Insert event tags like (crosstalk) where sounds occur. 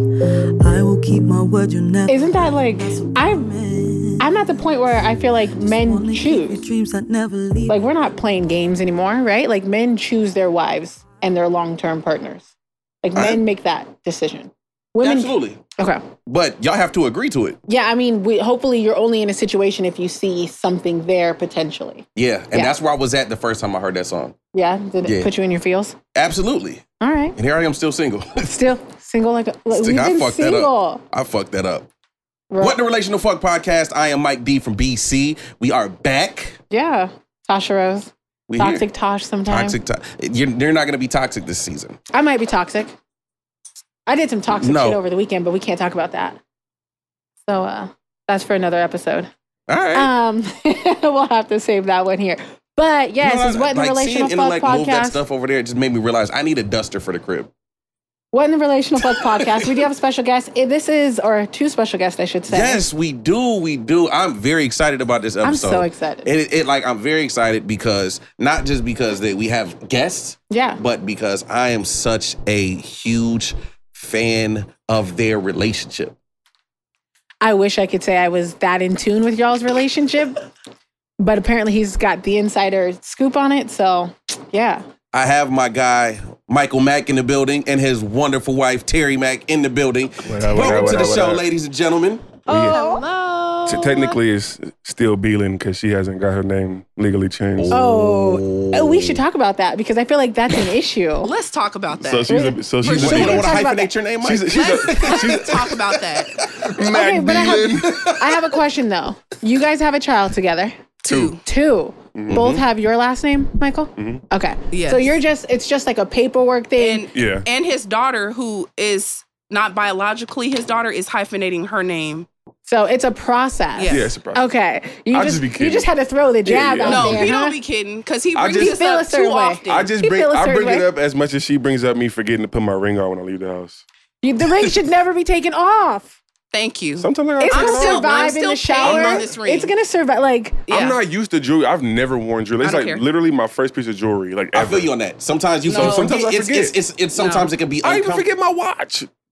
I will keep my word. You never. Isn't that like I'm I'm at the point where I feel like men Only keep your choose. dreams that never leave. Like we're not playing games anymore, right? Like men choose their wives and their long-term partners. Like men make that decision. Women Absolutely. Okay. But y'all have to agree to it. Yeah, I mean, we, hopefully you're only in a situation if you see something there potentially. Yeah. And Yeah. that's where I was at the first time I heard that song. Yeah, did it Yeah. put you in your feels? Absolutely. All right. And here I am still single. (laughs) Still single like, a, like Stick, we've I been fucked single. that up. I fucked that up. Right. What the Relational Fuck podcast. I am Mike D from BC. We are back. Yeah. Tasha Rose. We here. Toxic Tosh sometimes. Toxic. To- you're, you're not going to be toxic this season. I might be toxic. I did some toxic No. shit over the weekend, but we can't talk about that. So uh that's for another episode. All right. Um (laughs) we'll have to save that one here. But yes, No, no, it's what in the like, relational seeing fuck Intellect move that podcast. stuff over there it just made me realize I need a duster for the crib. What in the Relational Fuck podcast? We do have a special guest. Eh, This is, or two special guests, I should say. Yes, we do. We do. I'm very excited about this episode. so excited. It, it like I'm very excited because not just because that we have guests, Yeah. but because I am such a huge fan of their relationship. I wish I could say I was that in tune with y'all's relationship, but apparently he's got the insider scoop on it. So, yeah. I have my guy Michael Mack in the building and his wonderful wife Terry Mack in the building. What up, what Welcome up, what to up, the what show, up? ladies and gentlemen. Oh, T- technically, it's still Beelan because she hasn't got her name legally changed. Oh, oh, we should talk about that because I feel like that's an issue. Let's talk about that. So she's a, so For she's So you we're don't a, want to talking about hyphenate that. your name, Mike? she's a, she's a, she's a, (laughs) Let's talk (laughs) about that. Okay, but I have, (laughs) I have a question though. You guys have a child together. Two. 2 Both have your last name, Michael? Okay. Yes. So you're just, it's just like a paperwork thing. And Yeah. and his daughter, who is not biologically his daughter, is hyphenating her name. so it's a process. Yeah. yeah, it's a problem. Okay. You I'll just, just be you kidding. just had to throw the Yeah, jab yeah. out No, there. he huh? don't be kidding because he I brings just- this Feel a up too certain way. often. I just He bring feel a I certain bring it way. up as much as she brings up me forgetting to put my ring on when I leave the house. You- the ring should never be taken off. Thank you. Sometimes I gotta It's put I'm gonna it on. still- I'm survive in still the paying shower. on this ring. It's gonna survive. Like I'm Yeah. not used to jewelry. I've never worn jewelry. It's I don't like care. literally my first piece of jewelry. Like I ever. feel you on that. Sometimes you No. feel sometimes Sometimes I it's, forget. it's, it's, it's sometimes it can be I even uncomfortable. forget my watch.